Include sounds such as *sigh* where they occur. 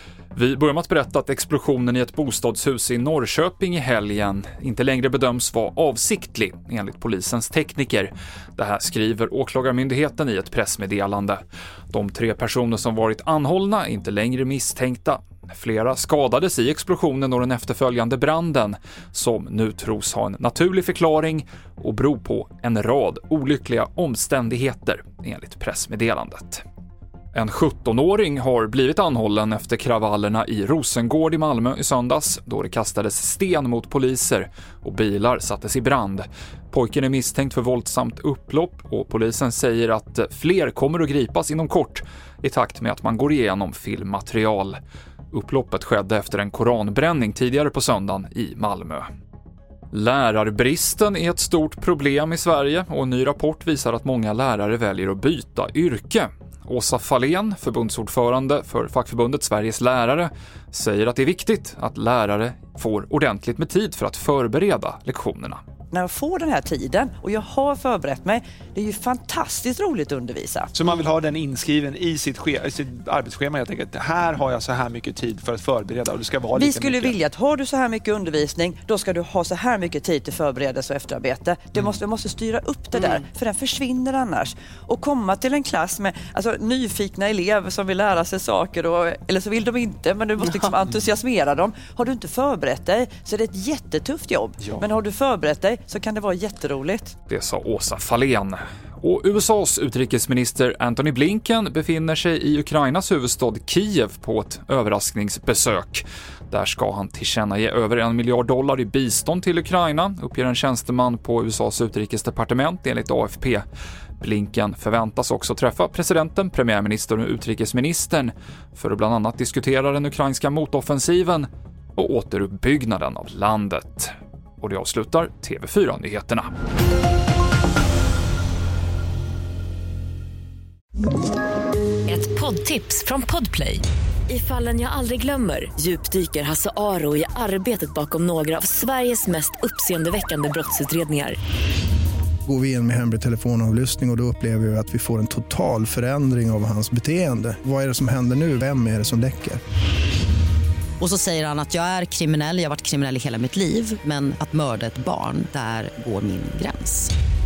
Vi börjar med att berätta att explosionen i ett bostadshus i Norrköping i helgen inte längre bedöms vara avsiktlig, enligt polisens tekniker. Det här skriver Åklagarmyndigheten i ett pressmeddelande. De tre personer som varit anhållna är inte längre misstänkta. Flera skadades i explosionen och den efterföljande branden, som nu tros ha en naturlig förklaring och beror på en rad olyckliga omständigheter, enligt pressmeddelandet. En 17-åring har blivit anhållen efter kravallerna i Rosengård i Malmö i söndags, då det kastades sten mot poliser och bilar sattes i brand. Pojken är misstänkt för våldsamt upplopp och polisen säger att fler kommer att gripas inom kort i takt med att man går igenom filmmaterial. Upploppet skedde efter en koranbränning tidigare på söndagen i Malmö. Lärarbristen är ett stort problem i Sverige och en ny rapport visar att många lärare väljer att byta yrke. Åsa Fahlén, förbundsordförande för fackförbundet Sveriges lärare, säger att det är viktigt att lärare får ordentligt med tid för att förbereda lektionerna när jag får den här tiden och jag har förberett mig, det är ju fantastiskt roligt att undervisa. Så man vill ha den inskriven i sitt, i sitt arbetsschema helt enkelt. Här har jag så här mycket tid för att förbereda och det ska vara Vi skulle mycket. vilja att har du så här mycket undervisning, då ska du ha så här mycket tid till förberedelse och efterarbete. Det mm. måste, måste styra upp det där, mm. för den försvinner annars. Och komma till en klass med alltså, nyfikna elever som vill lära sig saker, och, eller så vill de inte, men du måste liksom *laughs* entusiasmera dem. Har du inte förberett dig så är det ett jättetufft jobb. Ja. Men har du förberett dig så kan det vara jätteroligt. Det sa Åsa Fahlén. Och USAs utrikesminister Antony Blinken befinner sig i Ukrainas huvudstad Kiev på ett överraskningsbesök. Där ska han tillkännage över en miljard dollar i bistånd till Ukraina, uppger en tjänsteman på USAs utrikesdepartement enligt AFP. Blinken förväntas också träffa presidenten, premiärministern och utrikesministern för att bland annat diskutera den ukrainska motoffensiven och återuppbyggnaden av landet och det avslutar TV4-nyheterna. Ett poddtips från Podplay. I fallen jag aldrig glömmer djupdyker Hasse Aro i arbetet bakom några av Sveriges mest uppseendeväckande brottsutredningar går vi in med hemlig telefonavlyssning och, och då upplever vi att vi får en total förändring av hans beteende. Vad är det som händer nu? Vem är det som läcker? Och så säger han att jag är kriminell, jag har varit kriminell i hela mitt liv men att mörda ett barn, där går min gräns.